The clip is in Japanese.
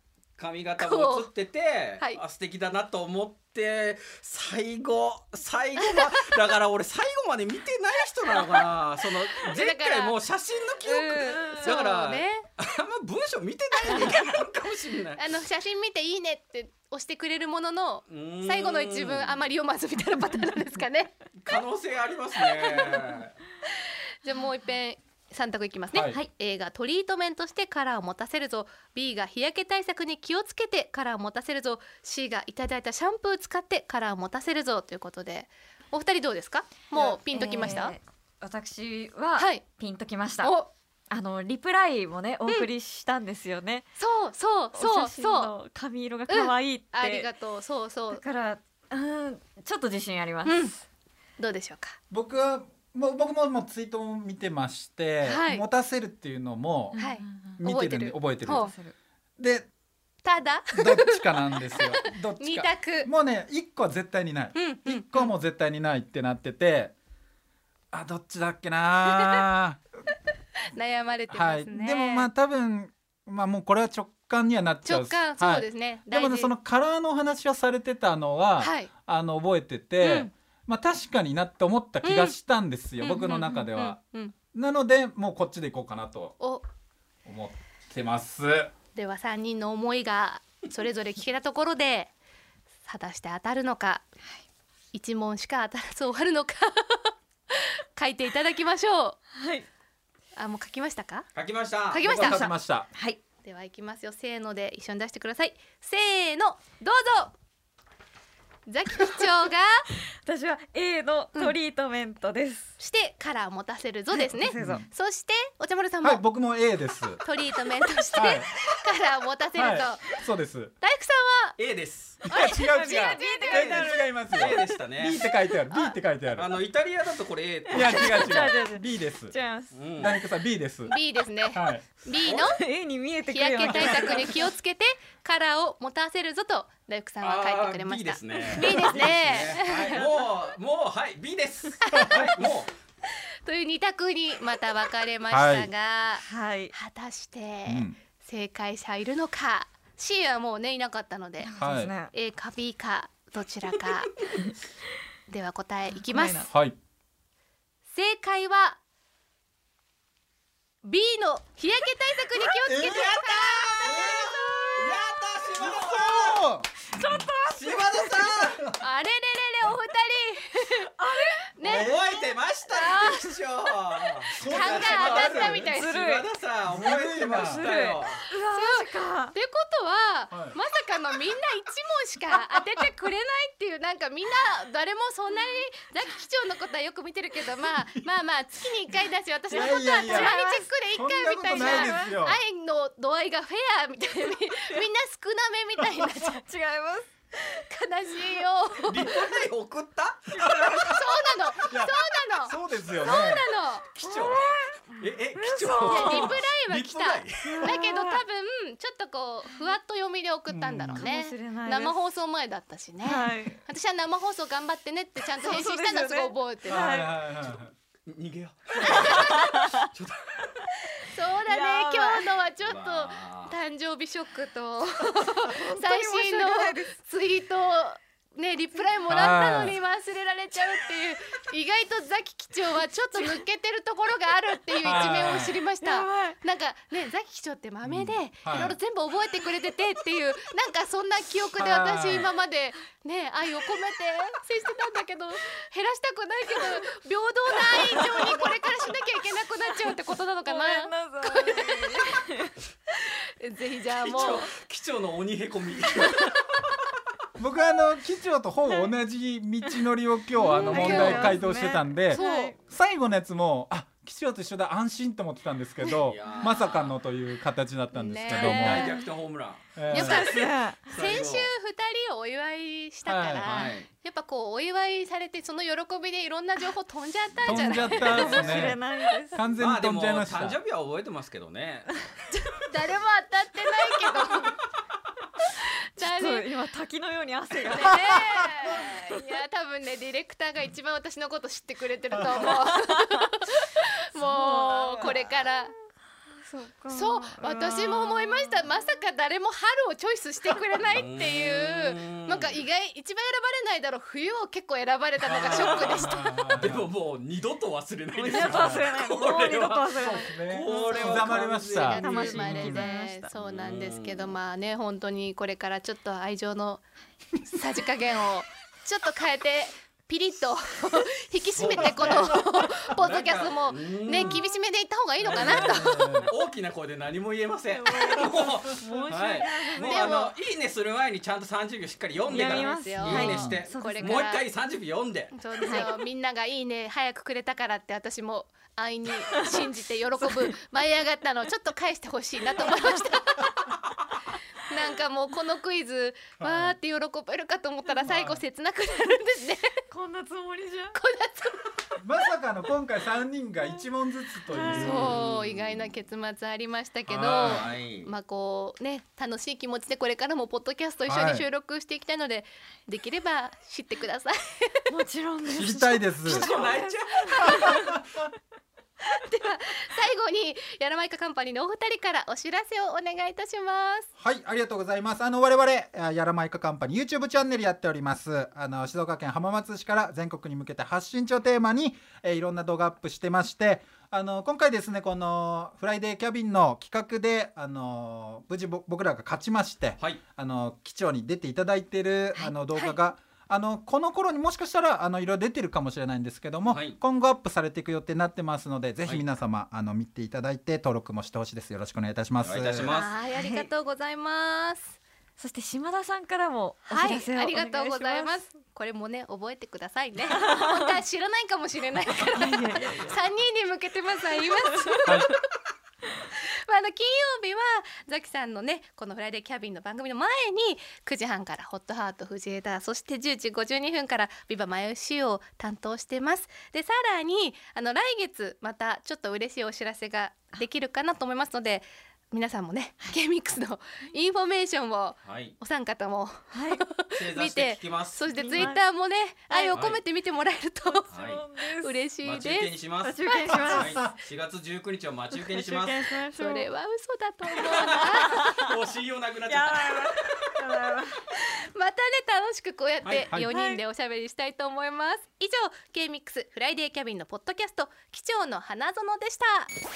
髪型も映ってて、はいあ素敵だなと思って最後最後は だから俺最後まで見てない人なのかなその前だから回もう写真の記憶、うんだからそうねあんま文章見てない人間なのかもしれないあの写真見ていいねって押してくれるもののうーん最後の一文あまり読まずみたいなパターンなんですか ね可能性あります ねじゃあもう一遍三択いきますね、はいはい、A がトリートメントしてカラーを持たせるぞ B が日焼け対策に気をつけてカラーを持たせるぞ C がいただいたシャンプー使ってカラーを持たせるぞということでお二人どうですかもうピンときました、えー私ははいピンときました。おあのリプライもねお送りしたんですよね。そうそうそおう写真そうの髪色が可愛いって。ありがとうそうそだうからうんちょっと自信あります。うんどうでしょうか僕はもう僕ももうツイートも見てまして、はい持たせるっていうのもはいうん見てるんで覚えてるほうでただどっちかなんです よどっち二か択もうね一個は絶対にないうんうん一個はもう絶対にないってなっててあどっちだっけな 悩まれてまはいすでね、もまあ多分まあもうこれは直感にはなっちゃう、直感そうですすね、はい、でもね大事そのカラーのお話をされてたのは、はいあの覚えてて、うんまあ確かになって思った気がしたんですよ、うん僕の中では、うんうんうんなのでもうこっちでいこうかなとお思ってますでは三人の思いがそれぞれ聞けたところで 果たして当たるのか、一問しか当たらず終わるのか 書いていただきましょうはいあもう書きましたか書きました書きました僕は書きましたはい。ではいきますよせーので一緒に出してくださいせーのどうぞザキ機長が私は A のトリートメントです。してカラー持たせるぞですねそうそうそうそしてお茶丸さんも、はい僕も A ですはトリートメントして、カいラーを持たせると、はいそう です大福さ A ですいや違違う違うう B って書いてあ違いますよ A でしたね B って書いてある B って書いてあるあのイタリアだとこれ A っていや違違うう違違うう B です違います。うん大工さん B ですん B ですねはい B の A に見えて日くる焼ようけな。対策に気をつけてカラーを持たせるぞと大福さんは書いてくれましたあー B ですね B ですねはいもうもうはい B ですはいもという二択にまた分かれましたが、はい。果たしてうん正解者いるのか、C はもうねいなかったのでそうですはね。 A か B かどちらかでは答えいきます怖いはい正解は B の日焼け対策に気をつけて、う柴田さんあれれれれお二人あれね覚えてましたね師匠勘が当たったみたいですずるい島田さん覚えてましたうよわってことは、はいまさかのみんな一問しか当ててくれないっていうなんかみんな誰もそ んなにザキ機長のことはよく見てるけどまあまあまあ月に1回だし私のことはチいラや見いチェやいやックで1回みたいなそんなことないですよ愛の度合いがフェアみたいなみみんな少なめみたいになっちゃう違います。悲しい よリプレイ送ったそうなのそういやなのそうですよねなの貴重ええ貴いや重リプライは来たリだけど多分ちょっとこうふわっと読みで送ったんだろうねうんかもしれないです生放送前だったしね、はい。私は生放送頑張ってねってちゃんと返信したのすごい覚えてるそうはいはいはいはいプレイ逃げよそうだねやば今日のはちょっうとわー誕生日ショックと本当最に申し新訳のないですツイートを ねリプライもらったのに忘れられちゃうっていう意外とザキ機長はちょっと抜けてるところがあるっていう一面を知りましたや。ばい。なんかねザキ機長って豆で、うんいはいろいろ全部覚えてくれててって いうなんかそんな記憶では私い今までね愛を込め て接してたんだけど減らしたくないけど平等な愛情にこれからしなきゃいけなくなっちゃうってことなのかごなめんなさい。ぜひじゃあ貴もう重貴重の鬼へ こみ僕はあの機長とほぼ同じ道のりを今日あの問題回答してたんでそう、はい最後のやつもあ機長と一緒だ安心と思ってたんですけどいやーまさかのという形だったんですけども、大ね逆転ホームランえーよかったね先週2最後人をお祝いしたから、はいはいやっぱこうお祝いされてその喜びでいろんな情報飛んじゃったんじゃな飛んいじゃっかたもですしれねないです。完全まにあで飛んもじゃいました、誕生日は覚えてますけどね誰も当たってないけ どそ誰う今滝のように汗が。ねえいや多分ねディレクターが一番私のこと知ってくれてると 思うもうこれからそうかそう私も思いましたまさか誰も春をチョイスしてくれないっていううーんなんか意外一番選ばれないだろう冬を結構選ばれたのがショックで したでももう二度と忘れない二です度よと忘れない。もうこれ二度とは忘れない。ねこれは刻まれました完全に楽しみまれにでそうなんですけどうんまあね本当にこれからちょっと愛情のさじ加減をちょっと変えてピリッと引き締めてこのポッドキャストもねうん厳しめでいった方がいいのかなと。大きな声で何も言えません。もう、訳ないはい、もうあのいいねする前にちゃんと30秒しっかり読んでか読みらまですよはいいいねしてそうこれすかもう一ら回30秒読んで。そうですよみんながいいね早くくれたからって私も愛に信じて喜ぶ舞い上がったのをちょっと返してほしいなと思いましたなんかもうこのクイズわーって喜べるかと思ったら最後切なくなるんですね こんなつもりじゃ。こんなつまさかの今回三人が一問ずつという、そう意外な結末ありましたけどははいまあこうね楽しい気持ちでこれからもポッドキャスト一緒に収録していきたいので、できれば知ってくださいもちろんです。知りた いですちょっと泣いちゃ最後にやらまいかカンパニーのお二人からお知らせをお願いいたしますはい、ありがとうございます。あの、我々、あやらまいかカンパニー YouTube チャンネルやっております。あの、静岡県浜松市から全国に向けて発信地をテーマに、えーいろんな動画アップしてまして、あの、今回ですね、この、フライデーキャビンの企画で、あの、無事ぼ僕らが勝ちまして、う。はい。あの、機長に出ていただいている、はいあの、動画が、あのこの頃にもしかしたらあのいろいろ出てるかもしれないんですけども、はい今後アップされていく予定になってますのでぜはひい皆様、あの見ていただいて登録もしてほしいですよろしくお願いいたします。お願いいたしますはい、ありがとうございます。そして島田さんからもおは知らせい、をあお願りいします、がとうございます。これもね、覚えてくださいね。本当は知らないかもしれないから、三人に向けてまずは言います。 まあ、あの金曜日はザキさんのねこの「フライデーキャビン」の番組の前に9時半から「ホットハート藤枝」そして10時52分から「ビバマヨシを担当してますでさらにあの来月またちょっと嬉しいお知らせができるかなと思いますので皆さんもね K ミックスのインフォメーションを はい。お三方もはい正座して聞きます。そして見ツまイすッターもねはい愛を込めて見てもらえると、はいはい嬉しい待ち受けでにす。します。待ち受けにしますはい。4月19日は待ち受けにします。紹介しましょうそれは嘘だと思うな もう信用なくなっちやゃっばた。いわやばいわまたね楽しくこうやっはいてはい4人でおしゃべりしたいと思います、以上 k ミックスフライデーキャビンのポッドキャスト貴重の花園でした